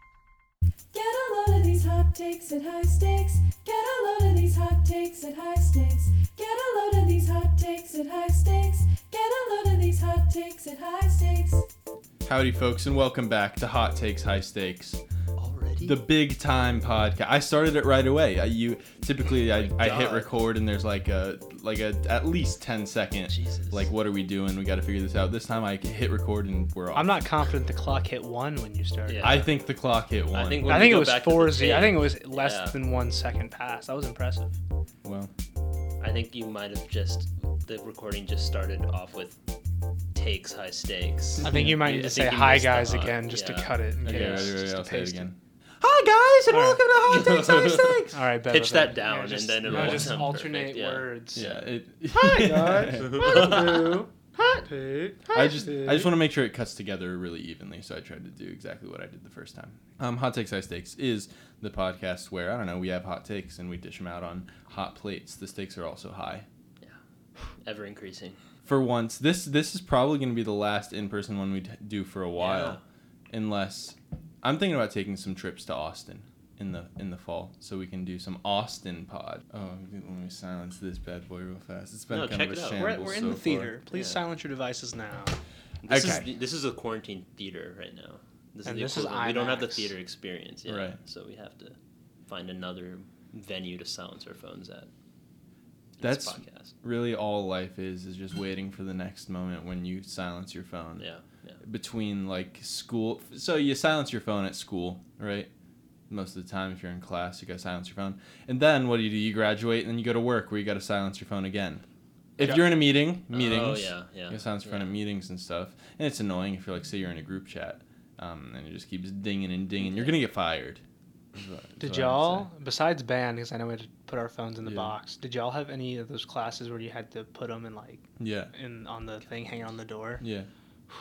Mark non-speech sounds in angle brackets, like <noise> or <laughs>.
Get a load of these hot takes at high stakes. Get a load of these hot takes at high stakes. Get a load of these hot takes at high stakes. Get a load of these hot takes at high stakes. Howdy, folks, and welcome back to Hot Takes High Stakes, Already? the big time podcast. I started it right away. I, you typically I, I hit Oh God. record and there's like a like a at least 10 second Jesus. like what are we doing? We got to figure this out. This time I hit record and we're off. I'm not confident the clock hit one when you started. Yeah. I think the clock hit one. I think when I we think it go was back to the four Z. I tape, think it was less Yeah. than one second past. That was impressive. well, I think you might have just the recording just started off with takes high stakes. I think you might need I to think say you hi missed the guys hot- again just yeah. to cut it. in okay, case, ready, ready, just to I'll say it paste again. Hi guys, and All right. welcome to Hot Takes High Stakes. All right, bet, Pitch that bet, bet. Yeah, down and just- then it'll no, all just sound alternate perfect, yeah. words. <laughs> Yeah. It, <laughs> <laughs> Hi guys. Hi Boo. Hi Pete. Hi, I just Pete. I just want to make sure it cuts together really evenly, so I tried to do exactly what I did the first time. Um, hot takes, high stakes is the podcast where I don't know we have hot takes and we dish them out on hot plates. The stakes are also high. Ever increasing. For once, this this is probably going to be the last in person one we d- do for a while, unless I'm thinking about taking some trips to Austin in the in the fall, so we can do some Austin pod. Oh, let me silence this bad boy real fast. It's been No, kind check of a it out. shambles We're, we're in so the theater. far. Please Yeah. silence your devices now. This Okay. is the- this is a quarantine theater right now. This And is the this is equivalent. we don't have the IMAX. theater experience yet, Right. so we have to find another venue to silence our phones at. That's this podcast. really all life is is just waiting for the next moment when you silence your phone Yeah, yeah. between like school so you silence your phone at school right most of the time if you're in class you gotta silence your phone and then what do you do you graduate and then you go to work where you gotta silence your phone again if Yeah. you're in a meeting meetings Oh yeah, yeah. you gotta silence your yeah. phone at meetings and stuff and it's annoying if you're like say you're in a group chat um, and it just keeps dinging and dinging you're gonna get fired is what- is Did what I would y'all, say. besides band, because I know we had to put our phones in the Yeah. box, did y'all have any of those classes where you had to put them in like yeah in on the thing hanging on the door? yeah